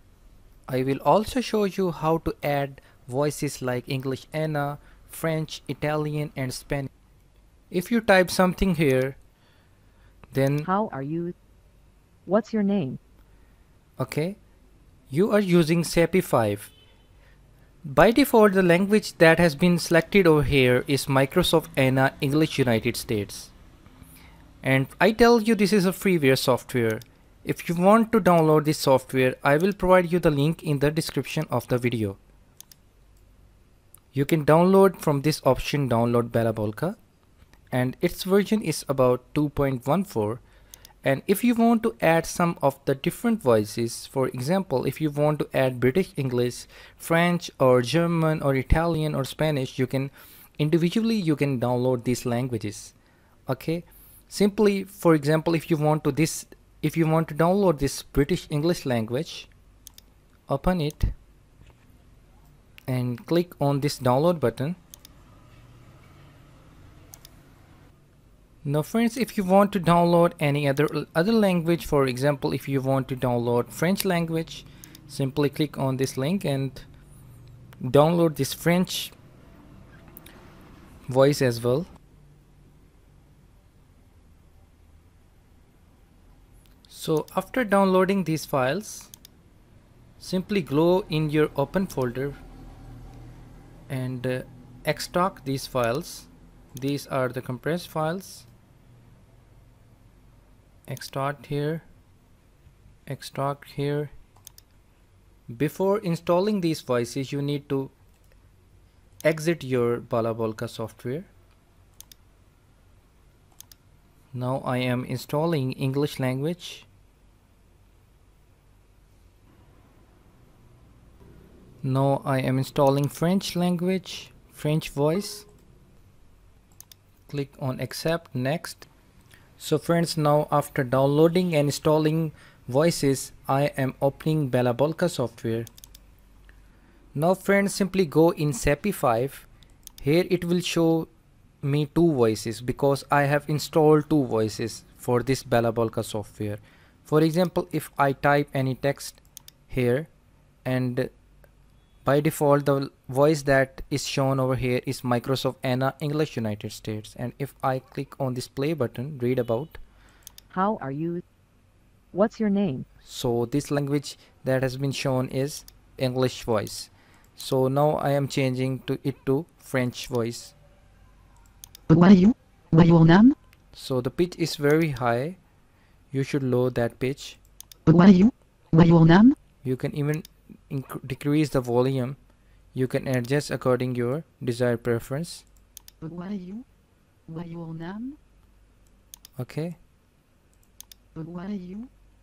I will also show you how to add voices like English Anna, French, Italian and Spanish. If you type something here, then How are you? What's your name? okay, you are using SAPI 5 by default, the language that has been selected over here is Microsoft Anna English United States. And I tell you this is a freeware software. If you want to download this software, I will provide you the link in the description of the video. You can download from this option download Balabolka and its version is about 2.14 and if you want to add some of the different voices for example if you want to add British English French or German or Italian or Spanish you can individually you can download these languages. Okay? Simply for example if you want to this if you want to download this British English language open it and click on this download button Now friends, if you want to download any other other language, for example, if you want to download French language, simply click on this link and download this French voice as well. So after downloading these files, simply go in your open folder and uh, extract these files. These are the compressed files extract here. Extract here. Before installing these voices you need to exit your Balabolka software. Now I am installing English language. Now I am installing French language French voice. Click on accept next so friends now after downloading and installing voices I am opening Balabolka software. Now friends simply go in SAPI 5. Here it will show me two voices because I have installed two voices for this Balabolka software. For example if I type any text here and by default the voice that is shown over here is Microsoft Anna English United States. And if I click on this play button read about how are you? What's your name? so this language that has been shown is English voice. So now I am changing to it to French voice. What are you? What your name so the pitch is very high. You should lower that pitch. What are you? What your name you can even decrease the volume. You can adjust according your desired preference. What are you what your name okay what are you